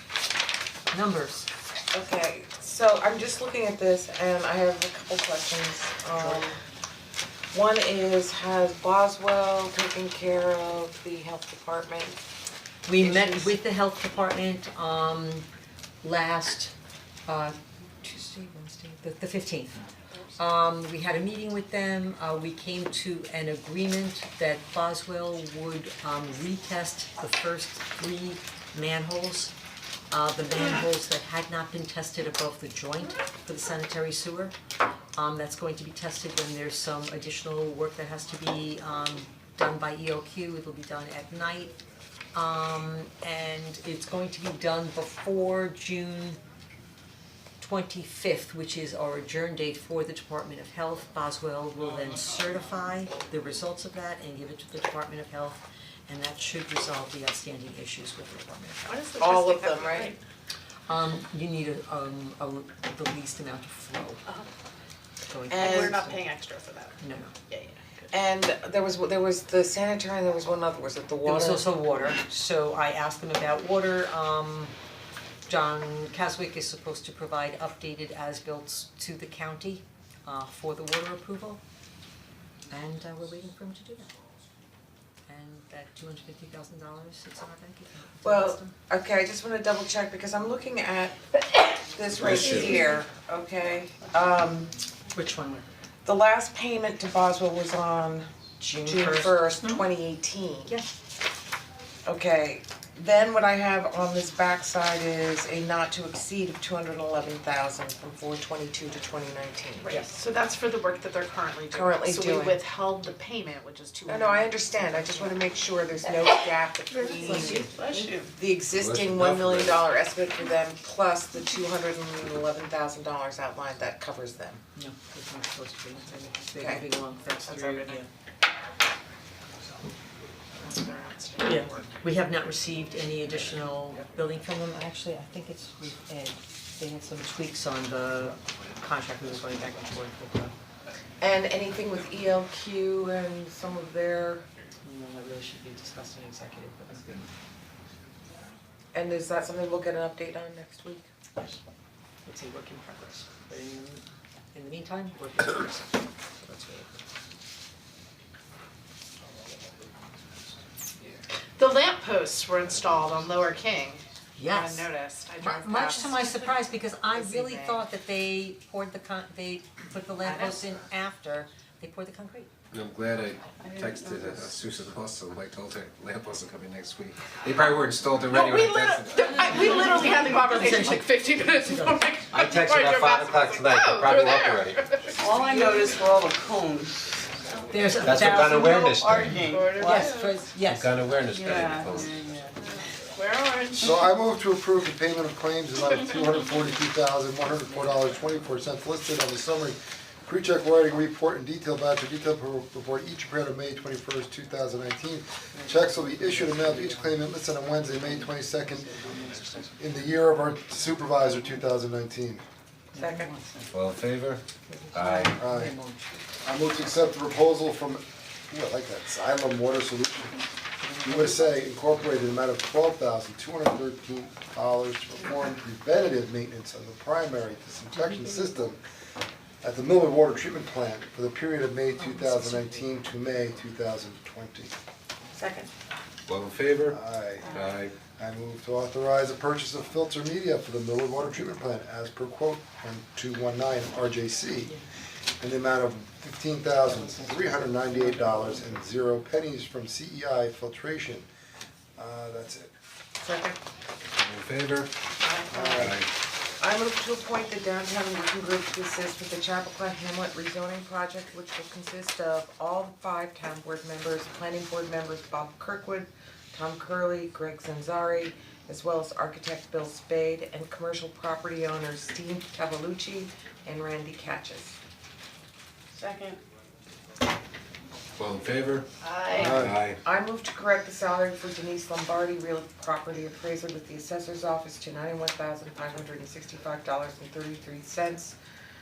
Numbers, Okay, so I'm just looking at this and I have a couple questions. Um, one is, has Boswell taken care of the health department? we met Issues. with the health department um last uh Tuesday, Wednesday, the the fifteenth. Um we had a meeting with them, uh we came to an agreement that Boswell would um retest the first three manholes. Uh the manholes that had not been tested above the joint for the sanitary sewer. Um that's going to be tested when there's some additional work that has to be um done by ELQ, it'll be done at night. Um and it's going to be done before June twenty-fifth, which is our adjourn date for the Department of Health. Boswell will then certify the results of that and give it to the Department of Health, and that should resolve the outstanding issues with the Department of Health. All of them, right? Um, you need a, um, a, the least amount of flow. going And- forward. We're not paying extra for that. No, no. Yeah, yeah. And there was, there was the sanitary and there was one other, was it the There was water? also water, so I asked them about water, um, John Caswick is supposed to provide updated as-built to the county, uh, for the water approval. And, uh, we're waiting for him to do that. And that two hundred fifty thousand dollars, it's in our bank account. Well, okay, I just wanna double check because I'm looking at this right here, okay? Um, Which one? the last payment to Boswell was on June Mm-hmm. June first, twenty eighteen. Yes. Okay, then what I have on this backside is a not to exceed of two hundred and eleven thousand from four twenty-two to twenty nineteen. Right, so that's for the work that they're currently doing. Currently So doing. we withheld the payment, which is two No, hundred. no, I understand, I just wanna make sure there's no gap between Bless you. the existing one million dollar estimate for them plus the two hundred and eleven thousand dollars outlined that covers them. No, it's not supposed to be, It's- they're Okay. moving along, that's That's through, everything. yeah. That's their outstanding work. We have not received any additional building from them, actually, I think it's with Ed, they had some tweaks on the contract we were going back and forth with, but And anything with ELQ and some of their, you know, that really should be discussed in executive, but and is that something we'll get an update on next week? it's a work in progress. But in, in the meantime, work in progress, so that's really good. The lamp posts were installed on Lower King. Yes. I noticed, I Mu- drove Much to past. my surprise, because I Busy really day. thought that they poured the con, they put the lamp posts in after, they poured the concrete. And I'm glad I texted uh, Susan also, like told her lamp wasn't coming next week. They probably were installed already No, when we I texted her. literally, I, we literally had the conversation like fifteen minutes ago. I texted her at five o'clock tonight, Oh, they probably left already. All I noticed were all the cones, There's a That's what gun thousand, awareness day, parking. yes, for- yes, gun awareness day, Yeah. folks. We're orange. So I move to approve the payment of claims in amount of two hundred forty-two thousand, one hundred four dollars, twenty-four cents listed on the summary pre-check writing report and detailed voucher detailed pro- report each period of May twenty-first, two thousand nineteen. Checks will be issued and mailed to each claimant listed on Wednesday, May twenty-second, in the year of our supervisor, two thousand nineteen. Second. All in favor? Aye. Aye. I move to accept the proposal from, ooh, I like that, Xylem Water Solution, USA Incorporated, in the amount of twelve thousand two hundred thirteen dollars to perform preventative maintenance on the primary disinfection system at the Millwood Water Treatment Plant for the period of May two thousand nineteen to May two thousand twenty. Second. All in favor? Aye. Aye. I move to authorize the purchase of filter media for the Millwood Water Treatment Plant as per quote one two one nine RJC in the amount of fifteen thousand three hundred ninety-eight dollars and zero pennies from CEI Filtration. Uh, that's it. Second. All in favor? Aye. I move to appoint the downtown working group to assist with the Chappaqua Hamlet rezoning project, which will consist of all five town board members, planning board members, Bob Kirkwood, Tom Curley, Greg Zanzari, as well as architect Bill Spade, and commercial property owners Steve Tavalucci and Randy Catches. Second. All in favor? Aye. Aye. I move to correct the salary for Denise Lombardi, real property appraiser with the assessor's office to ninety-one thousand five hundred and sixty-five dollars and thirty-three cents.